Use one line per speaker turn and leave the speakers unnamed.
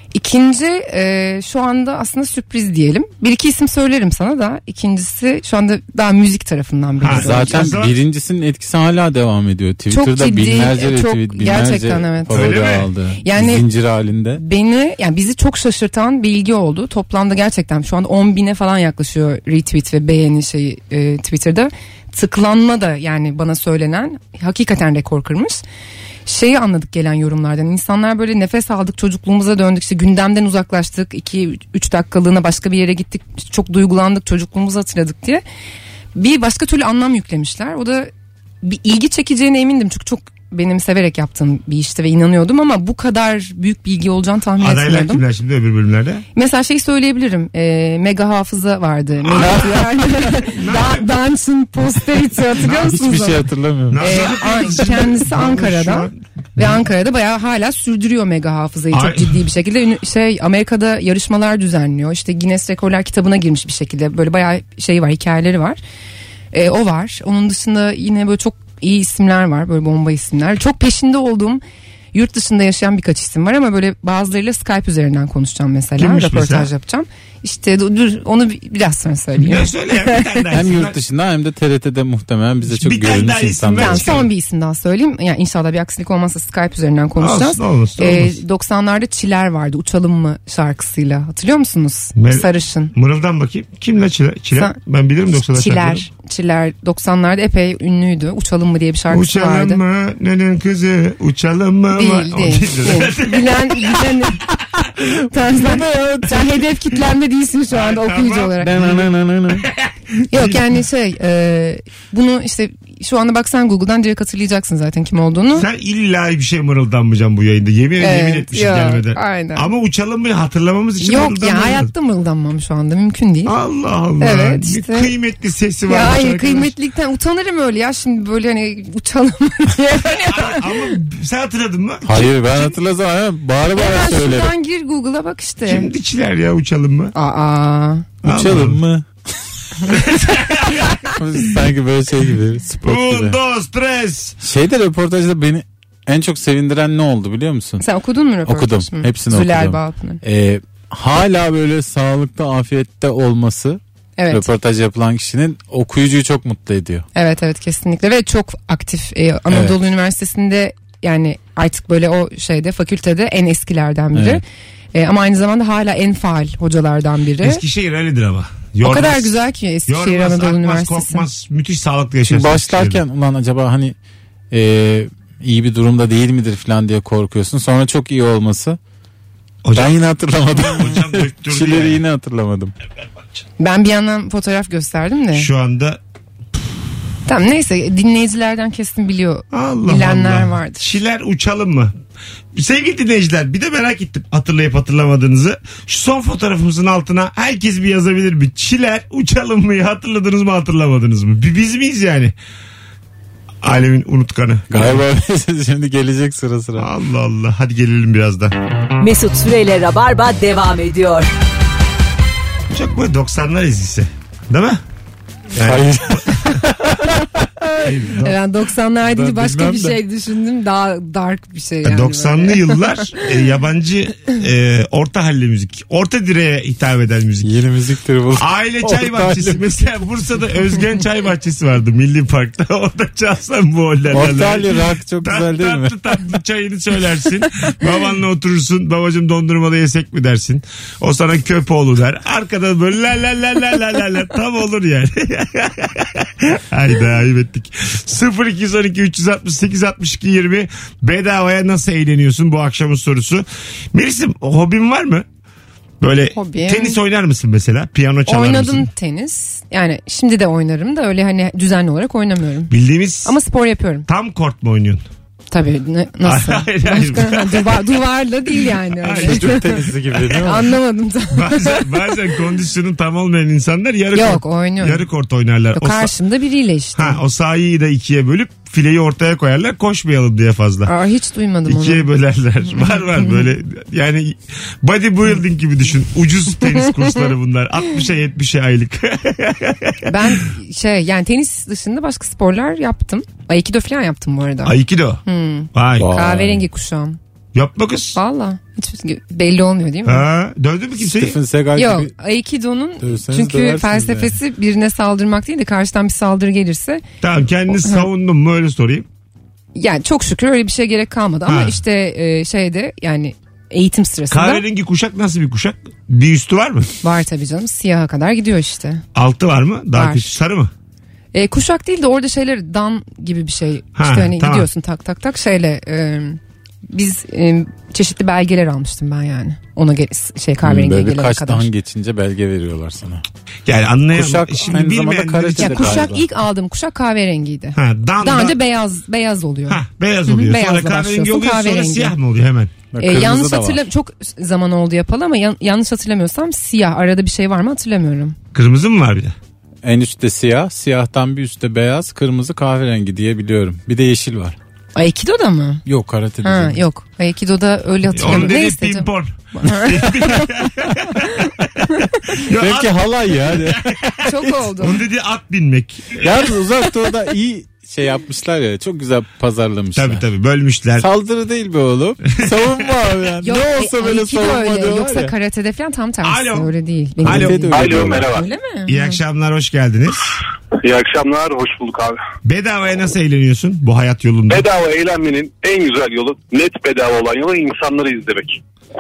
ikinci e, şu anda aslında sürpriz diyelim. Bir iki isim söylerim sana da. İkincisi şu anda daha müzik tarafından biri.
Ha,
Zaten
Yazılan-
birincisinin etkisi hala devam ediyor. Twitter'da
ciddi,
binlerce
e, çok-
retweet, binlerce
gerçekten evet.
favori
Öyle mi?
aldı.
Yani-
Zincir halinde.
Beni yani bizi çok şaşırtan bir ilgi oldu. Toplamda gerçekten şu anda 10 bine falan yaklaşıyor retweet ve beğeni şeyi e, Twitter'da. Tıklanma da yani bana söylenen hakikaten rekor kırmış. Şeyi anladık gelen yorumlardan. İnsanlar böyle nefes aldık çocukluğumuza döndük işte gündemden uzaklaştık. 2-3 dakikalığına başka bir yere gittik çok duygulandık çocukluğumuzu hatırladık diye. Bir başka türlü anlam yüklemişler. O da bir ilgi çekeceğine emindim çünkü çok benim severek yaptığım bir işti ve inanıyordum ama bu kadar büyük bir ilgi olacağını tahmin
Adaylar
etmiyordum.
kimler şimdi öbür bölümlerde?
Mesela şey söyleyebilirim. e, mega hafıza vardı. Mega Dansın posteri hatırlıyor musunuz?
Hiçbir şey
onu?
hatırlamıyorum.
Nasıl
Ee,
yapıyorsunuz
An-
şimdi?
kendisi
Vallahi şu
Ankara'dan
an-
ve Ankara'da bayağı hala sürdürüyor mega hafızayı
Ay.
çok ciddi bir şekilde. Ünü- Şey Amerika'da yarışmalar düzenliyor. İşte Guinness Rekorlar kitabına girmiş bir şekilde. Böyle bayağı şey var, hikayeleri var. Ee, o var. Onun dışında yine böyle çok iyi isimler var. Böyle bomba isimler. Çok peşinde olduğum yurt dışında yaşayan birkaç isim var ama böyle bazılarıyla Skype üzerinden konuşacağım mesela.
Kimmiş
Röportaj
mesela?
yapacağım. İşte dur- dur onu bi- biraz sonra söyleyeyim.
Ya söyle ya bir tane daha
Hem
isim
yurt
ver.
dışında hem de TRT'de muhtemelen bize çok
Bir tane daha
görünmüş
isim ver.
insanlar.
Tamam
çıkıyorum.
son bir isim daha söyleyeyim. Yani inşallah bir aksilik olmazsa Skype üzerinden konuşacağız.
Olsun, olsun,
Ee,
olmasın.
90'larda Çiler vardı Uçalım mı şarkısıyla hatırlıyor musunuz?
Mel-
Sarışın.
Mırıldan bakayım. Kimle çile? çile?
Sen-
ben bilirim 90'lar şarkıları.
Çiler. Çiler 90'larda epey ünlüydü. Uçalım mı diye bir şarkısı vardı.
Uçalım mı? Nenin kızı? Uçalım mı?
Değil
O değil.
değil. değil. Bilen, bilen. Sen, sen hedef kitlenme değilsin şu anda
Tamam.
okuyucu olarak. Yok yani şey e, bunu işte şu anda baksan Google'dan direkt hatırlayacaksın zaten kim olduğunu.
Sen illa bir şey mırıldanmayacaksın bu yayında. Yemin,
Ee,
yemin etmişim
yok,
gelmeden.
aynen.
Ama uçalım mı hatırlamamız için
Yok ya
mırıldanmamız lazım.
hayatta mırıldanmam şu anda mümkün değil.
Allah Allah.
Evet,
Ne
işte.
Kıymetli sesi var.
Ya
bu
hayır
şarkının.
kıymetlilikten utanırım öyle ya şimdi böyle hani utanırım diye.
Ama sen hatırladın mı?
Hayır ben hatırlasam hemen bağıra bağıra
Hemen
söylerim.
şuradan gir Google'a bak işte.
Şimdi çiler ya uçalım mı?
Aa.
Uçalım mı? Sanki böyle şey gibi. Spot gibi.
Un, dos, tres.
Şeyde röportajda beni en çok sevindiren ne oldu biliyor musun?
Sen okudun mu röportaj
Okudum.
mı?
Hepsini
Zülal
okudum.
Bağpınar'ın.
Ee, hala böyle sağlıkta afiyette olması
Evet.
röportaj yapılan kişinin okuyucuyu çok mutlu ediyor.
Evet evet kesinlikle ve çok aktif Ee, Anadolu Üniversitesi'nde yani artık böyle o şeyde fakültede en eskilerden biri.
Evet.
Ee, ama aynı zamanda hala en faal hocalardan biri.
Eskişehir öyledir ama.
E? o
Yormaz.
kadar güzel ki Eskişehir
Yormaz,
Anadolu
akmaz,
Üniversitesi.
korkmaz. Müthiş sağlıklı yaşarsın.
Şimdi başlarken ulan acaba hani e, iyi bir durumda değil midir falan diye korkuyorsun. Sonra çok iyi olması.
Hocam-
ben yine hatırlamadım.
Hocam döktürdü
Kişileri
yani.
yine hatırlamadım.
Ben bir yandan fotoğraf gösterdim de.
Şu anda
Tamam neyse dinleyicilerden kesin biliyor.
Allah
Bilenler
Allah.
vardır.
Şiler uçalım mı? Sevgili dinleyiciler bir de merak ettim hatırlayıp hatırlamadığınızı. Şu son fotoğrafımızın altına herkes bir yazabilir mi? Çiler uçalım mı? Hatırladınız mı hatırlamadınız mı? Bir biz miyiz yani? Alemin unutkanı.
Galiba öyleyse şimdi gelecek sıra sıra.
Allah Allah. Hadi gelelim birazdan.
Mesut Süreyle Rabarba devam ediyor.
Çok böyle 90'lar ezgisi. Değil mi?
Hayır.
Ben 90'lar
Ben
deyince başka
bilmem
bir
de. E,
şey düşündüm. Daha dark bir şey yani.
90'lı
böyle.
yıllar e, yabancı e, orta halli müzik. Orta direğe hitap eden müzik.
Yeni müzik türü bu.
Aile
Orta
çay bahçesi.
halli-
Mesela Bursa'da Özgen çay bahçesi vardı Milli Park'ta. Orada çalsan bu oller.
Orta halli rock çok güzel değil mi?
Tatlı tatlı çayını söylersin. Babanla oturursun. Babacım dondurmada yesek mi dersin. O sana köpoğlu der. Arkada böyle la la la la la la la. Tam olur yani. Hayda ayıp ettik. 0212 368 62 20 bedavaya nasıl eğleniyorsun bu akşamın sorusu. Melis'im hobin var mı? Böyle
Hobim.
tenis oynar mısın mesela? Piyano çalar
Oynadım
mısın?
tenis. Yani şimdi de oynarım da öyle hani düzenli olarak oynamıyorum.
Bildiğimiz
Ama spor yapıyorum.
tam kort mu oynuyorsun?
Tabii ne- nasıl?
Hayır, hayır.
Başka, duva- duvarla değil yani. öyle.
Çocuk tenisi gibi değil mi?
Anlamadım tam.
Bazen, bazen kondisyonu tam olmayan insanlar yarı
Yok
kort,
oynuyorum.
yarı kort oynarlar.
Yok,
O sa-
karşımda biriyle işte.
Ha, o sahayı da ikiye bölüp fileyi ortaya koyarlar koşmayalım diye fazla.
Aa, hiç duymadım onu.
İkiye bölerler. Var var böyle yani bodybuilding gibi düşün. Ucuz tenis kursları bunlar. 60'a 70'e aylık.
Ben şey yani tenis dışında başka sporlar yaptım. Aikido falan yaptım bu arada.
Aikido.
Hmm.
Vay.
Vay.
Kahverengi kuşağım.
Yapma kız.
Valla. Hiç belli olmuyor değil mi?
Ha, dövdü mü kimseyi?
Stephen Seagal
Yok
gibi.
Aikido'nun
Dövseniz
çünkü
döversiniz
felsefesi birine saldırmak değil de karşıdan bir saldırı gelirse
Tamam kendini savundun mu öyle sorayım.
yani çok şükür öyle bir şey gerek kalmadı ama
Ha.
işte e, şeyde yani eğitim sırasında
Kahverengi kuşak nasıl bir kuşak? Bir üstü var mı?
var tabii canım siyaha kadar gidiyor işte.
Altı var mı? Daha
Var.
küçük sarı mı?
E, kuşak değil de orada şeyler dan gibi bir şey.
Ha,
işte hani
tamam.
gidiyorsun tak tak tak şeyle e, biz e, çeşitli belgeler almıştım ben yani. Ona gel- şey kahverengiye
Böyle
gelene
birkaç
kadar.
dan geçince belge veriyorlar sana.
Yani anlayamam.
Kuşak
Şimdi
aynı zamanda
bilmeyenler
kara
için-
Ya
çizgi
kuşak
galiba.
ilk aldığım kuşak kahverengiydi.
Ha, dan,
Daha
dan-
önce beyaz beyaz oluyor.
Ha, beyaz
Hı hı,
oluyor. Sonra
beyazla
kahverengi
başlıyorsun,
oluyor sonra
kahverengi.
siyah mı oluyor hemen?
Bak,
Ee,
kırmızı
yanlış
da var.
hatırlam çok zaman oldu yapalı ama yan- yanlış hatırlamıyorsam siyah arada bir şey var mı hatırlamıyorum.
Kırmızı mı var bir de?
En üstte siyah, siyahtan bir üstte beyaz, kırmızı kahverengi diye biliyorum. Bir de yeşil var.
Aikido'da mı?
Yok karate
Ha,
dedi.
yok. Aikido'da öyle
Onun
hatırlamıyorum.
dedi
Neyse. canım.
pimpon. Ya
Belki
at,
halay ya.
çok oldu.
onun dediği at binmek.
Yalnız uzak doğuda iyi şey yapmışlar ya. Çok güzel pazarlamışlar.
Tabii tabii bölmüşler.
Saldırı değil be oğlum. Savunma abi yani.
Yok,
ne olsa
e,
böyle
Aikido
savunma
öyle.
diyorlar
Yoksa
ya.
karatede falan tam tersi.
Alo.
Öyle değil. Benim
Alo.
bildiğim.
Karatede öyle
Alo
diyorlar.
merhaba.
Öyle mi?
İyi akşamlar hoş geldiniz.
İyi akşamlar, hoş bulduk abi.
Bedavaya nasıl eğleniyorsun bu hayat yolunda?
Bedava eğlenmenin en güzel yolu, net bedava olan yolu insanları izlemek.